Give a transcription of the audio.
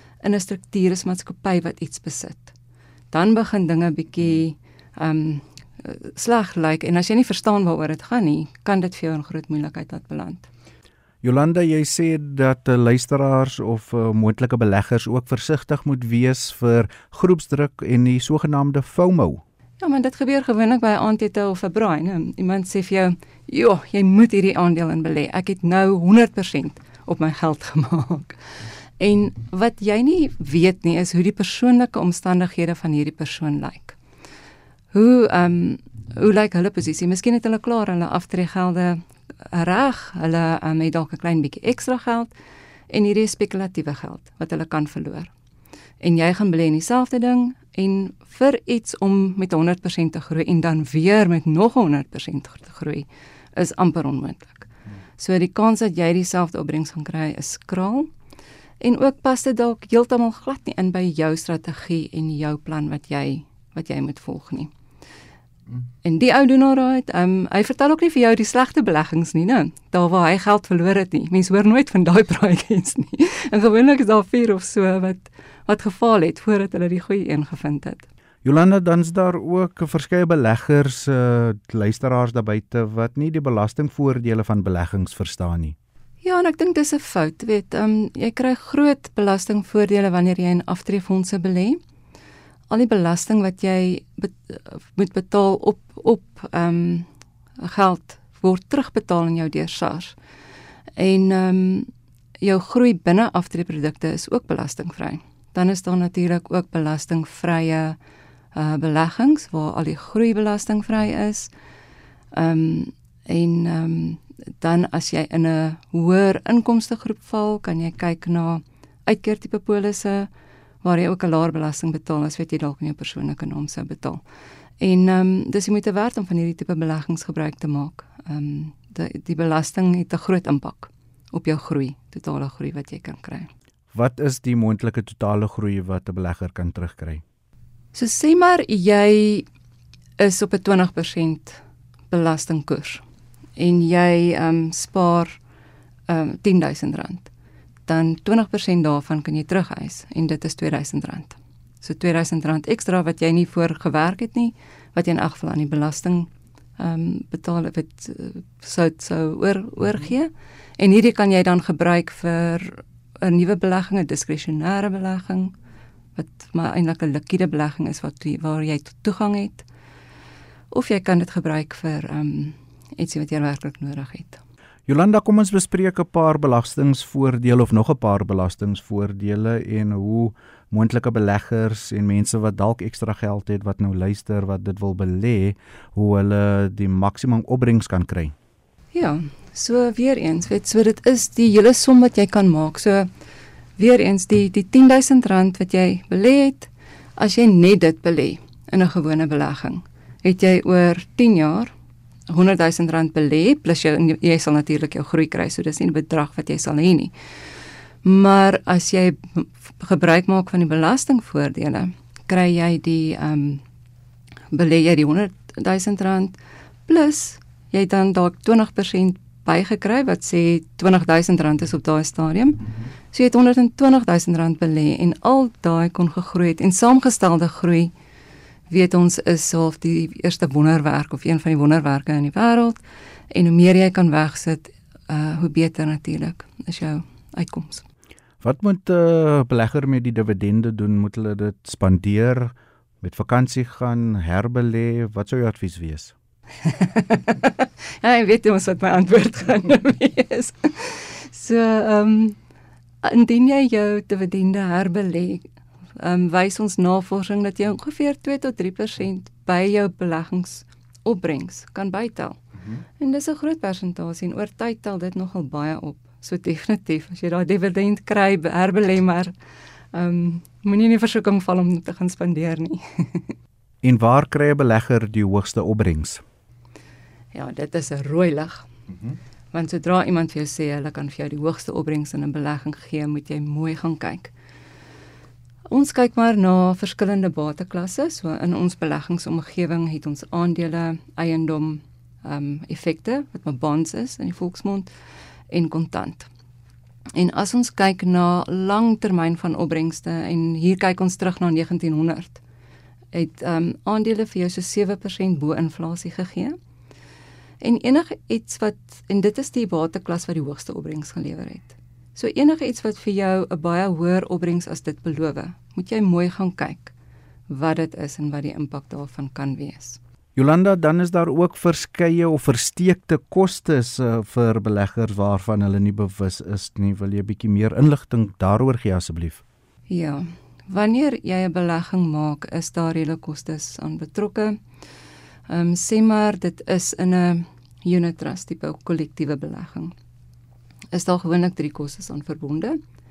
in 'n struktuurmaatskappy wat iets besit, dan begin dinge bietjie um sleg lyk like, en as jy nie verstaan waaroor dit gaan nie, kan dit vir jou 'n groot moeilikheid laat beland. Jolanda, jy sê dat uh, luisteraars of uh, moontlike beleggers ook versigtig moet wees vir groepsdruk en die sogenaamde FOMO. Ja, maar dit gebeur gewoonlik by 'n aandete of 'n braai, né? Iemand sê vir jou, "Jo, jy moet hierdie aandeel in belê. Ek het nou 100% op my geld gemaak." En wat jy nie weet nie is hoe die persoonlike omstandighede van hierdie persoon lyk. Hoe ehm um, hoe lyk hulle posisie? Miskien het hulle klaar hulle aftreegelde reg, hulle um, het dalk 'n klein bietjie ekstra geld en hierdie spekulatiewe geld wat hulle kan verloor. En jy gaan belê in dieselfde ding en vir iets om met 100% te groei en dan weer met nog 100% te groei is amper onmoontlik. So die kans dat jy dieselfde opbrengs gaan kry is skraal. En ook pas dit dalk heeltemal glad nie in by jou strategie en jou plan wat jy wat jy moet volg nie. En die ou doen alright. Ehm um, hy vertel ook nie vir jou die slegte beleggings nie, né? Daar waar hy geld verloor het nie. Mense hoor nooit van daai praatjies nie. En gewoonlik is daar vier of so wat wat gefaal het voordat hulle die goeie een gevind het. Jolanda dan's daar ook verskeie beleggers uh luisteraars daar buite wat nie die belastingvoordele van beleggings verstaan nie. Ja, en ek dink dis 'n fout, weet, ehm um, jy kry groot belastingvoordele wanneer jy in aftreefondse belê. Al die belasting wat jy bet, moet betaal op op ehm um, geld word terugbetaal in jou deur SARS. En ehm um, jou groei binne aftreeprodukte is ook belastingvry dan is daar natuurlik ook belastingvrye uh beleggings waar al die groei belastingvry is. Ehm um, en ehm um, dan as jy in 'n hoër inkomste groep val, kan jy kyk na uitkeer tipe polisse waar jy ook 'n laer belasting betaal as wat jy dalk in jou persoonlike naam sou betaal. En ehm um, dis jy moet werd om van hierdie tipe beleggings gebruik te maak. Ehm um, die die belasting het 'n groot impak op jou groei, totale groei wat jy kan kry. Wat is die moontlike totale groei wat 'n belegger kan terugkry? So sê maar jy is op 'n 20% belastingkoers en jy ehm um, spaar ehm um, R10000 dan 20% daarvan kan jy terugeis en dit is R2000. So R2000 ekstra wat jy nie voor gewerk het nie, wat jy in elk geval aan die belasting ehm um, betaal wat uh, sou sou oor oorgee. En hierdie kan jy dan gebruik vir 'n nuwe belegging, 'n diskresionêre belegging wat maar eintlik 'n likwide belegging is wat waar jy toegang het. Of jy kan dit gebruik vir ehm um, ietsie wat jy werklik nodig het. Jolanda, kom ons bespreek 'n paar belastingvoordele of nog 'n paar belastingvoordele en hoe moontlike beleggers en mense wat dalk ekstra geld het wat nou luister wat dit wil belê, hoe hulle die maksimum opbrengs kan kry. Ja, so weer eens, weet so dit is die hele som wat jy kan maak. So weer eens die die R10000 wat jy belê het, as jy net dit belê in 'n gewone belegging, het jy oor 10 jaar 100 000 rand belê plus jy jy sal natuurlik jou groei kry so dis nie 'n bedrag wat jy sal hê nie. Maar as jy gebruik maak van die belastingvoordele, kry jy die ehm um, belê jy die 100 000 rand plus jy dan dalk 20% bygekry wat sê 20 000 rand is op daai stadium. So jy het 120 000 rand belê en al daai kon gegroei het en saamgestelde groei weet ons is half die eerste wonderwerk of een van die wonderwerke in die wêreld en hoe meer jy kan wegsit uh hoe beter natuurlik is jou uitkoms. Wat moet 'n uh, belegger met die dividende doen? Moet hulle dit spandeer, met vakansie gaan, herbelê? Wat sou jou advies wees? ja, ek weet ons wat my antwoord gaan wees. so, ehm um, indien jy jou dividende herbelê, um, wys ons navorsing dat jy ongeveer 2 tot 3% by jou beleggingsopbrengs kan bytel. Mm -hmm. En dis 'n groot persentasie en oor tyd tel dit nogal baie op. So definitief as jy daai dividend kry, herbelê maar ehm um, moenie in die versoeking val om te gaan spandeer nie. en waar kry 'n belegger die hoogste opbrengs? Ja, dit is 'n rooi lig. Mm -hmm. Want sodra iemand vir jou sê hulle kan vir jou die hoogste opbrengs in 'n belegging gee, moet jy mooi gaan kyk. Ons kyk maar na verskillende bateklasse. So in ons beleggingsomgewing het ons aandele, eiendom, ehm um, effekte wat maar bonds is in die volksmond en kontant. En as ons kyk na langtermyn van opbrengste en hier kyk ons terug na 1900 het ehm um, aandele vir jou so 7% bo inflasie gegee. En enige iets wat en dit is die bateklas wat die hoogste opbrengs gelewer het. So enige iets wat vir jou 'n baie hoër opbrengs as dit beloof, moet jy mooi gaan kyk wat dit is en wat die impak daarvan kan wees. Jolanda, dan is daar ook verskeie of versteekte kostes uh, vir beleggers waarvan hulle nie bewus is nie. Wil jy 'n bietjie meer inligting daaroor gee asseblief? Ja. Wanneer jy 'n belegging maak, is daar hele kostes aan betrokke. Ehm um, sê maar dit is in 'n unit trust tipe kollektiewe belegging is daar gewoonlik drie kostes aan verbonde